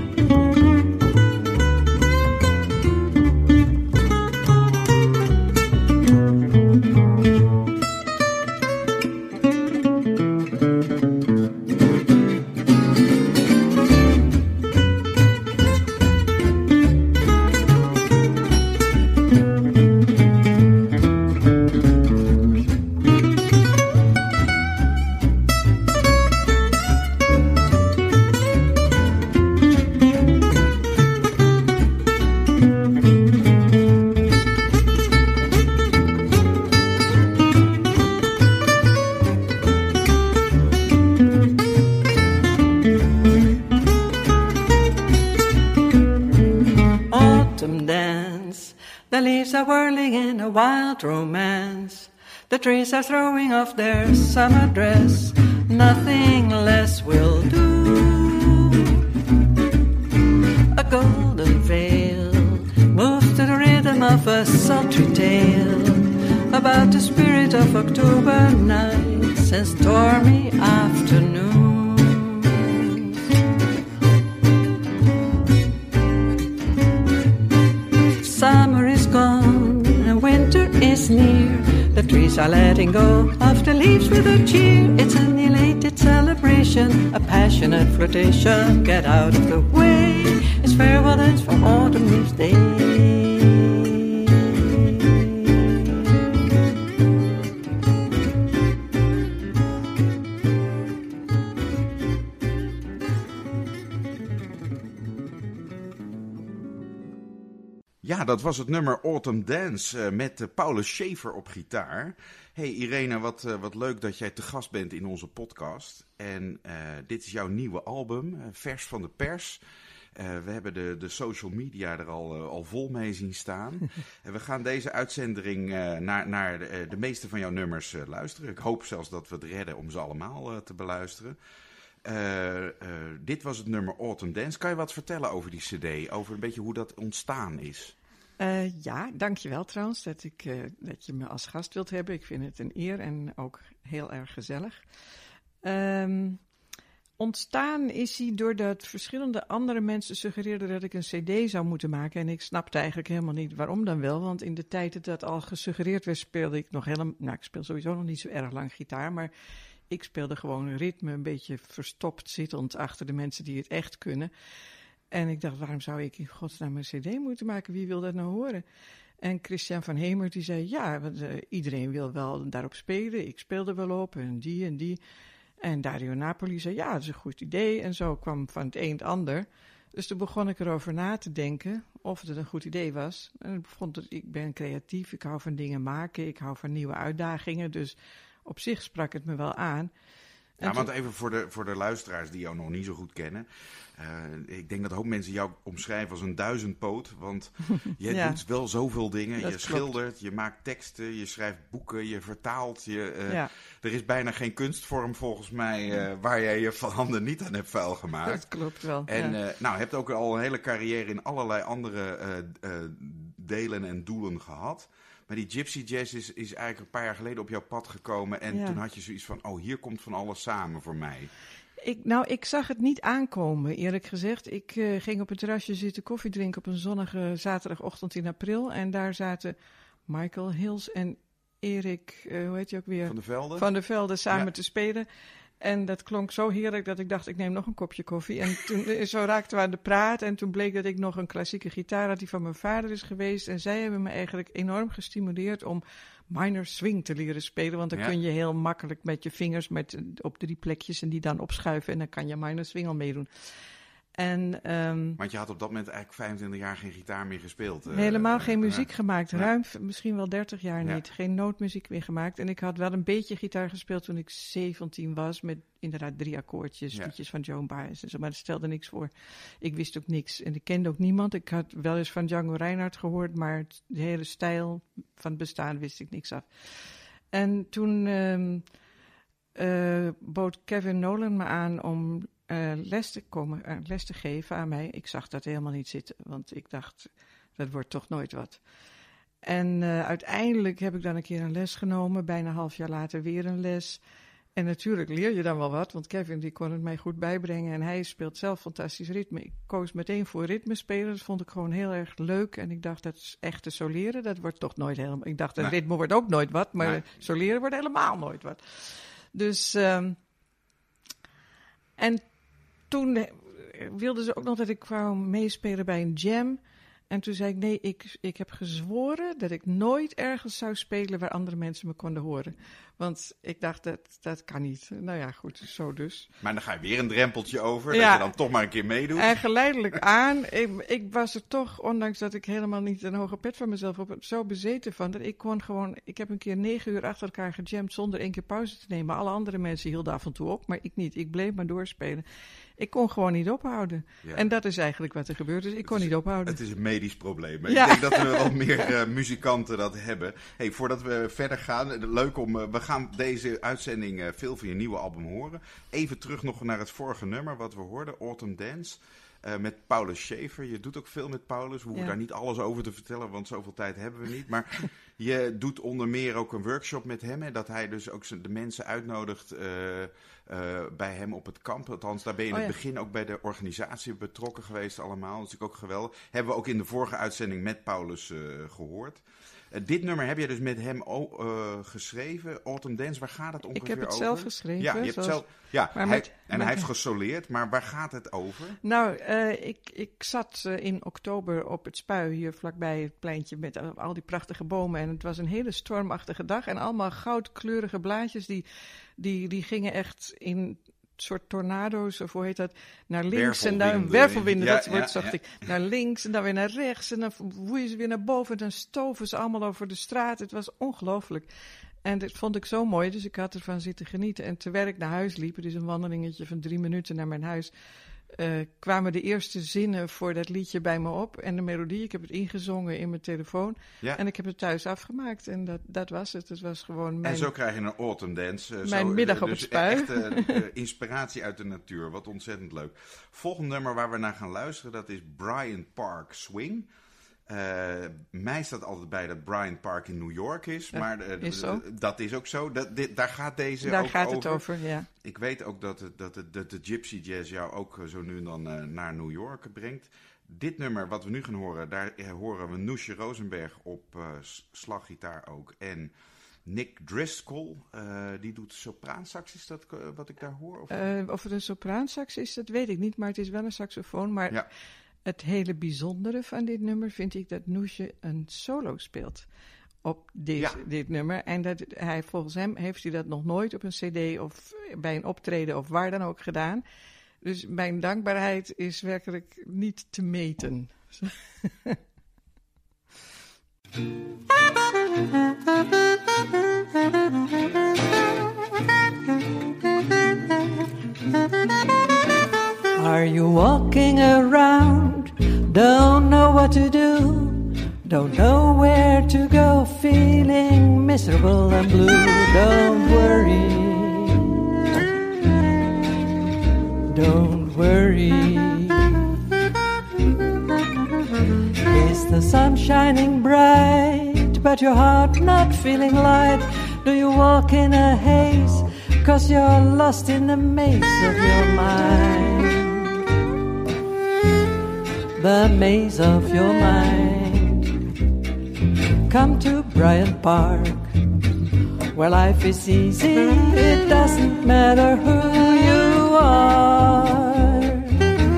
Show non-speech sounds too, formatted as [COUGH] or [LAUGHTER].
Romance. The trees are throwing off their summer dress, nothing less will do. A golden veil moves to the rhythm of a sultry tale about the spirit of October nights and stormy afternoons. Are letting go of the leaves with a cheer. It's an elated celebration, a passionate flirtation. Get out of the way. It's farewell dance for autumn leaves day. Dat was het nummer Autumn Dance eh, met uh, Paulus Schaefer op gitaar. Hey Irene, wat, eh, wat leuk dat jij te gast bent in onze podcast. En eh, dit is jouw nieuwe album, eh, vers van de pers. Eh, we hebben de, de social media er al, eh, al vol mee zien staan. [LAUGHS] en we gaan deze uitzending eh, naar, naar de, eh, de meeste van jouw nummers eh, luisteren. Ik hoop zelfs dat we het redden om ze allemaal eh, te beluisteren. Eh, eh, dit was het nummer Autumn Dance. Kan je wat vertellen over die cd? Over een beetje hoe dat ontstaan is? Uh, ja, dankjewel trouwens dat, ik, uh, dat je me als gast wilt hebben. Ik vind het een eer en ook heel erg gezellig. Um, ontstaan is hij doordat verschillende andere mensen suggereerden dat ik een CD zou moeten maken. En ik snapte eigenlijk helemaal niet waarom dan wel. Want in de tijd dat dat al gesuggereerd werd, speelde ik nog helemaal. Nou, ik speel sowieso nog niet zo erg lang gitaar. Maar ik speelde gewoon ritme, een beetje verstopt zittend achter de mensen die het echt kunnen. En ik dacht, waarom zou ik in godsnaam een CD moeten maken? Wie wil dat nou horen? En Christian van Hemert die zei, ja, want, uh, iedereen wil wel daarop spelen. Ik speelde wel op en die en die. En Dario Napoli zei, ja, dat is een goed idee. En zo kwam van het een het ander. Dus toen begon ik erover na te denken of het een goed idee was. En ik vond dat ik ben creatief, ik hou van dingen maken, ik hou van nieuwe uitdagingen. Dus op zich sprak het me wel aan. Ja, want even voor de, voor de luisteraars die jou nog niet zo goed kennen. Uh, ik denk dat een hoop mensen jou omschrijven als een duizendpoot. Want [LAUGHS] je ja, doet wel zoveel dingen. Je klopt. schildert, je maakt teksten, je schrijft boeken, je vertaalt. Je, uh, ja. Er is bijna geen kunstvorm volgens mij uh, waar jij je handen niet aan hebt vuil gemaakt. Dat klopt wel. En ja. nou, hebt ook al een hele carrière in allerlei andere delen en doelen gehad. Maar die Gypsy Jazz is, is eigenlijk een paar jaar geleden op jouw pad gekomen. En ja. toen had je zoiets van, oh, hier komt van alles samen voor mij. Ik, nou, ik zag het niet aankomen, eerlijk gezegd. Ik uh, ging op het terrasje zitten koffie drinken op een zonnige zaterdagochtend in april. En daar zaten Michael Hills en Erik, uh, hoe heet je ook weer? Van de Velde. Van de Velde samen ja. te spelen. En dat klonk zo heerlijk dat ik dacht, ik neem nog een kopje koffie. En toen, zo raakten we aan de praat. En toen bleek dat ik nog een klassieke gitaar had die van mijn vader is geweest. En zij hebben me eigenlijk enorm gestimuleerd om minor swing te leren spelen. Want dan ja. kun je heel makkelijk met je vingers met, op drie plekjes en die dan opschuiven. En dan kan je minor swing al meedoen. En, um, Want je had op dat moment eigenlijk 25 jaar geen gitaar meer gespeeld. Uh, helemaal geen muziek uh, gemaakt. Ruim, ja. misschien wel 30 jaar ja. niet. Geen nootmuziek meer gemaakt. En ik had wel een beetje gitaar gespeeld toen ik 17 was. Met inderdaad drie akkoordjes, liedjes van Joan Baez en zo. Maar dat stelde niks voor. Ik wist ook niks. En ik kende ook niemand. Ik had wel eens van Django Reinhardt gehoord. Maar de hele stijl van het bestaan wist ik niks af. En toen um, uh, bood Kevin Nolan me aan om uh, les, te komen, uh, les te geven aan mij. Ik zag dat helemaal niet zitten, want ik dacht, dat wordt toch nooit wat. En uh, uiteindelijk heb ik dan een keer een les genomen, bijna een half jaar later weer een les. En natuurlijk leer je dan wel wat, want Kevin die kon het mij goed bijbrengen en hij speelt zelf fantastisch ritme. Ik koos meteen voor ritme spelen, dat vond ik gewoon heel erg leuk. En ik dacht, dat is echt te soleren, dat wordt toch nooit helemaal... Ik dacht, dat nee. ritme wordt ook nooit wat, maar nee. soleren wordt helemaal nooit wat. Dus... Um, en toen wilden ze ook nog dat ik kwam meespelen bij een jam. En toen zei ik, nee, ik, ik heb gezworen dat ik nooit ergens zou spelen waar andere mensen me konden horen. Want ik dacht, dat, dat kan niet. Nou ja, goed, zo dus. Maar dan ga je weer een drempeltje over, ja, dat je dan toch maar een keer meedoet. En geleidelijk aan, ik, ik, was er toch, ondanks dat ik helemaal niet een hoge pet van mezelf op zo bezeten van, dat ik kon gewoon, ik heb een keer negen uur achter elkaar gejamd zonder één keer pauze te nemen. Alle andere mensen hielden af en toe op, maar ik niet. Ik bleef maar doorspelen. Ik kon gewoon niet ophouden. Ja. En dat is eigenlijk wat er gebeurt. Dus ik kon is, niet ophouden. Het is een medisch probleem. Ja. Ik denk dat we wel [LAUGHS] meer uh, muzikanten dat hebben. Hey, voordat we verder gaan, leuk om. Uh, we gaan deze uitzending uh, veel van je nieuwe album horen. Even terug nog naar het vorige nummer wat we hoorden, Autumn Dance. Uh, met Paulus Schaefer. Je doet ook veel met Paulus. We hoeven ja. daar niet alles over te vertellen, want zoveel tijd hebben we niet. Maar [LAUGHS] je doet onder meer ook een workshop met hem. Hè, dat hij dus ook de mensen uitnodigt uh, uh, bij hem op het kamp. Althans, daar ben je in oh, het begin ook bij de organisatie betrokken geweest allemaal. Dat is natuurlijk ook geweldig. Hebben we ook in de vorige uitzending met Paulus gehoord. Dit nummer heb je dus met hem uh, geschreven, Autumn Dance. Waar gaat het ongeveer over? Ik heb het over? zelf geschreven. Ja, je hebt zoals... zelf, ja hij, met, en met... hij heeft gesoleerd. Maar waar gaat het over? Nou, uh, ik, ik zat in oktober op het Spui, hier vlakbij het pleintje met al die prachtige bomen. En het was een hele stormachtige dag. En allemaal goudkleurige blaadjes die, die, die gingen echt in soort tornado's, of hoe heet dat, naar links en een wervelwinden, ja, dat woord ja, zocht ja. ik. Naar links en dan weer naar rechts en dan woeien ze weer naar boven en dan stoven ze allemaal over de straat. Het was ongelooflijk. En dat vond ik zo mooi, dus ik had ervan zitten genieten. En terwijl ik naar huis liep, is een wandelingetje van drie minuten naar mijn huis, uh, kwamen de eerste zinnen voor dat liedje bij me op. En de melodie, ik heb het ingezongen in mijn telefoon. Ja. En ik heb het thuis afgemaakt. En dat, dat was het. Het was gewoon mijn... En zo krijg je een autumn dance. Uh, mijn zo, middag op dus het spui. Echt uh, [LAUGHS] inspiratie uit de natuur. Wat ontzettend leuk. Volgende nummer waar we naar gaan luisteren, dat is Brian Park Swing. Uh, mij staat altijd bij dat Bryant Park in New York is, maar is dat is ook zo. Dat, dit, daar gaat deze daar ook gaat over. het over, ja. Ik weet ook dat, het, dat, het, dat de Gypsy Jazz jou ook zo nu en dan naar New York brengt. Dit nummer wat we nu gaan horen, daar horen we Noesje Rosenberg op slaggitaar ook. En Nick Driscoll, die doet sopraansax, is dat wat ik daar hoor? Of, of het een sopraansax is, dat weet ik niet, maar het is wel een saxofoon. Maar ja. Het hele bijzondere van dit nummer vind ik dat Noesje een solo speelt op dit, ja. dit nummer. En dat hij, volgens hem heeft hij dat nog nooit op een cd of bij een optreden of waar dan ook gedaan. Dus mijn dankbaarheid is werkelijk niet te meten. [LAUGHS] Are you walking around? Don't know what to do. Don't know where to go, feeling miserable and blue. Don't worry. Don't worry. Is the sun shining bright, but your heart not feeling light? Do you walk in a haze, cause you're lost in the maze of your mind? The maze of your mind. Come to Bryant Park, where life is easy, it doesn't matter who you are.